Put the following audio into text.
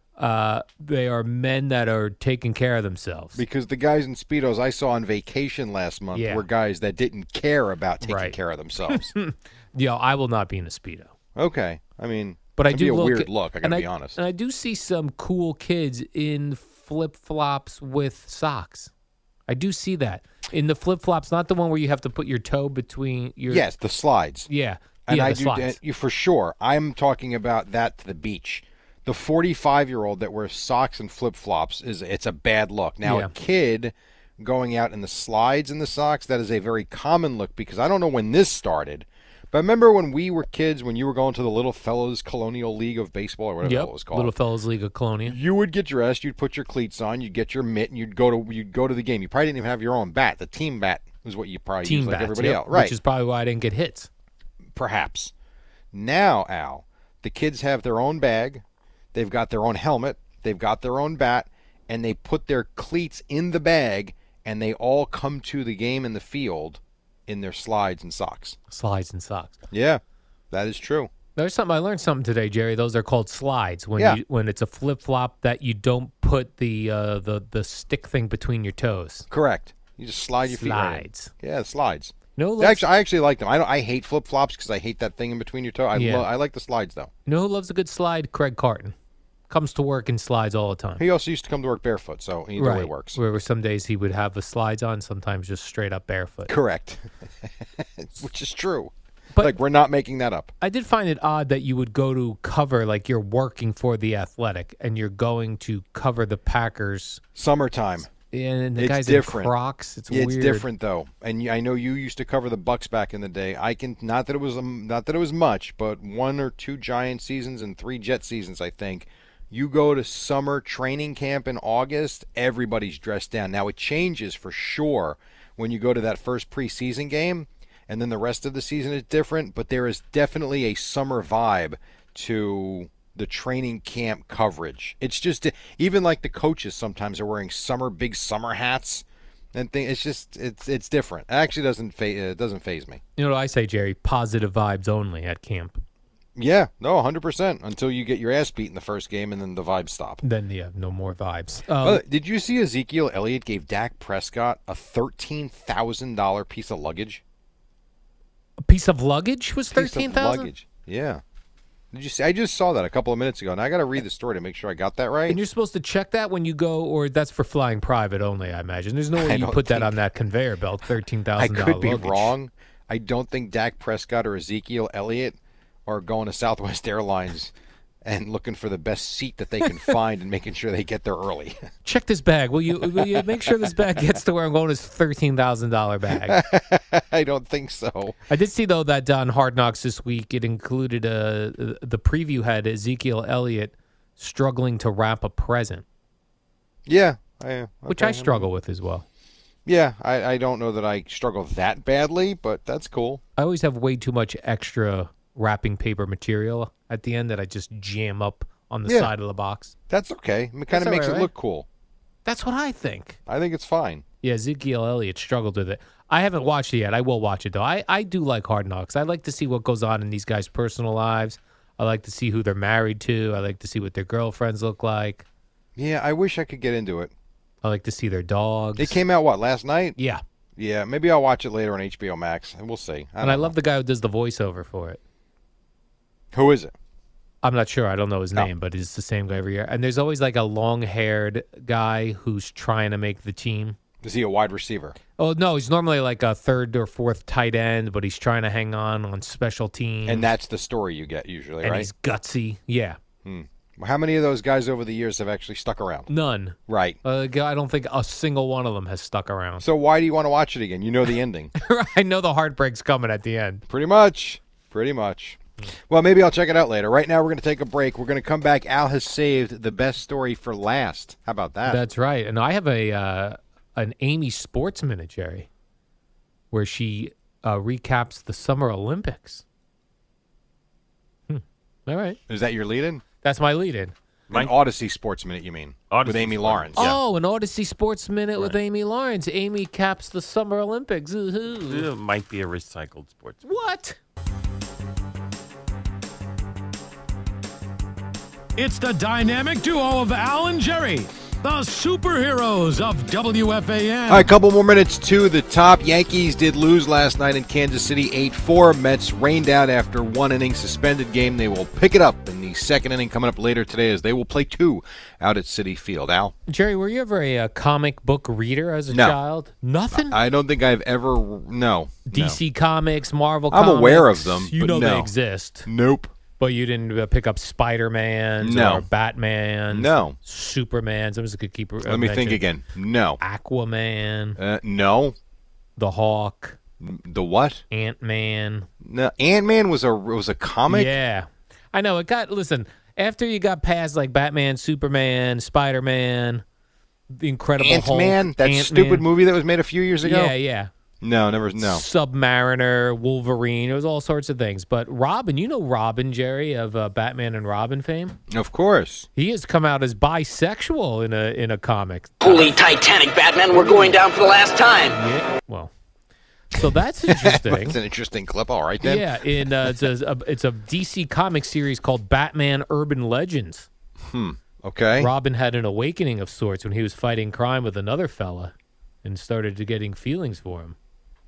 uh, they are men that are taking care of themselves. Because the guys in speedos I saw on vacation last month Yeah. were guys that didn't care about taking Right. care of themselves. Yo, I will not be in a speedo. okay. I mean, But I that'd do be a look weird at- look. I and gotta be honest. And I do see some cool kids in flip flops with socks. I do see that in the flip flops, not the one where you have to put your toe between your. yes, the slides. Yeah. And yeah, I the do slides. and you for sure. I'm talking about that to the beach. The 45 year old that wears socks and flip flops is it's a bad look. Now Yeah. a kid going out in the slides in the socks, that is a very common look because I don't know when this started. But remember when we were kids, when you were going to the Little Fellows Colonial League of Baseball or whatever Yep. it was called? Little Fellas League of Colonia. You would get dressed, you'd put your cleats on, you'd get your mitt, and you'd go to you'd go to the game. You probably didn't even have your own bat. The team bat was what you probably Team used bats, like everybody yep, else. Right. Which is probably why I didn't get hits. Perhaps. Now, Al, the kids have their own bag, they've got their own helmet, they've got their own bat, and they put their cleats in the bag and they all come to the game in the field in their slides and socks. Slides and socks. Yeah. That is true. There's something I learned something today, Jerry. Those are called slides when Yeah. you, when it's a flip flop that you don't put the uh, the the stick thing between your toes. Correct. You just slide your feet. right in. Slides. Yeah, slides. No, They actually, I actually like them. I don't. I hate flip flops because I hate that thing in between your toe. I Yeah. lo- I like the slides though. You know who loves a good slide? Craig Carton. Comes to work in slides all the time. He also used to come to work barefoot, so either way works. Where where some days he would have the slides on, sometimes just straight up barefoot. Correct. Which is true. But- like we're not making that up. I did find it odd that you would go to cover like you're working for the athletic and you're going to cover the Packers. Summertime. And the it's guys different. in Crocs. It's Yeah, weird. different though, and you- I know you used to cover the Bucks back in the day. I can not that it was um, not that it was much, but one or two Giant seasons and three Jet seasons, I think. You go to summer training camp in August, everybody's dressed down. Now it changes for sure when you go to that first preseason game, and then the rest of the season is different. But there is definitely a summer vibe to the training camp coverage. It's just even like the coaches sometimes are wearing summer big summer hats and thing. It's just it's it's different. It actually doesn't fa- it doesn't phase me. You know what I say, Jerry? Positive vibes only at camp. Yeah, no, hundred percent. Until you get your ass beat in the first game, and then the vibes stop. Then you have no more vibes. By the Um, way, did you see Ezekiel Elliott gave Dak Prescott a thirteen thousand dollar piece of luggage? a piece of luggage was Piece of thirteen thousand. luggage. Yeah. Did you see? I just saw that a couple of minutes ago, and I got to read the story to make sure I got that right. And you're supposed to check that when you go, or that's for flying private only, I imagine. There's no I way you don't put that on that conveyor belt. Thirteen I thousand dollars. could be wrong. I don't think Dak Prescott or Ezekiel Elliott are going to Southwest Airlines and looking for the best seat that they can find and making sure they get there early. Check this bag. Will you? Will you make sure this bag gets to where I'm going? It's thirteen thousand dollar bag. I don't think so. I did see though that on Hard Knocks this week, it included uh, the preview had Ezekiel Elliott struggling to wrap a present, Yeah, I, which okay, I mean, struggle with as well. Yeah, I, I don't know that I struggle that badly, but that's cool. I always have way too much extra wrapping paper material at the end that I just jam up on the Yeah. side of the box. That's okay. It kind That's of all makes right, it right? look cool. That's what I think. I think it's fine. Yeah, Ezekiel Elliott struggled with it. I haven't watched it yet. I will watch it though. I, I do like Hard Knocks. I like to see what goes on in these guys' personal lives. I like to see who they're married to. I like to see what their girlfriends look like. Yeah, I wish I could get into it. I like to see their dogs. It came out what last night? yeah, Yeah, maybe I'll watch it later on HBO Max, and we'll see. I and I don't love the guy who does the voiceover for it. know. who is it? I'm not sure. I don't know his Oh. name, but it's the same guy every year. And there's always like a long-haired guy who's trying to make the team. Is he a wide receiver? Oh no, he's normally like a third or fourth tight end, but he's trying to hang on on special teams. And that's the story you get usually, and right? he's gutsy. Yeah, Hmm. How many of those guys over the years have actually stuck around? none. Right. Uh, I don't think a single one of them has stuck around. So why do you want to watch it again? You know the ending. I know the heartbreak's coming at the end. Pretty much. Pretty much. Well, maybe I'll check it out later. Right now, we're going to take a break. We're going to come back. Al has saved the best story for last. How about that? That's right. And I have a uh, an Amy Sports Minute, Jerry, where she uh, recaps the Summer Olympics. Hmm. All right. Is that your lead in? That's my lead in. An Odyssey Sports Minute, you mean? With Amy Lawrence. yeah. Oh, an Odyssey Sports Minute with Amy Lawrence. Amy caps the Summer Olympics. Ooh-hoo. It might be a recycled sports. What? It's the dynamic duo of Al and Jerry, the superheroes of WFAN. All right, couple more minutes to the top. Yankees did lose last night in Kansas City 8 4. Mets rained out after one inning suspended game. They will pick it up in the second inning coming up later today as they will play two out at City Field. Al? Jerry, were you ever a, uh comic book reader as a No. child? Nothing. I don't think I've ever. No. no. DC Comics, Marvel. I'm aware of Comics, them, You but know no. they exist. Nope. But you didn't uh, pick up Spider Man, No. or Batman, No. Superman. Someone's could keep. Let me think again. No. Aquaman, Uh, no. The Hawk. The what? Ant Man. No, Ant Man was a was a comic. Yeah, I know. It got listen after you got past like Batman, Superman, Spider Man, the Incredible Ant Man, Hulk, that Ant-Man. stupid movie that was made a few years ago. Yeah, yeah. No, never. No. Submariner, Wolverine. It was all sorts of things. But Robin, you know Robin Jerry of uh, Batman and Robin fame. Of course. He has come out as bisexual in a in a comic. Holy Titanic, Batman, we're going down for the last time. Yeah. Well, so that's interesting. That's an interesting clip. All right then. Yeah, in uh, it's, a, it's a DC comic series called Batman Urban Legends. Hmm. Okay. Robin had an awakening of sorts when he was fighting crime with another fella, and started to getting feelings for him.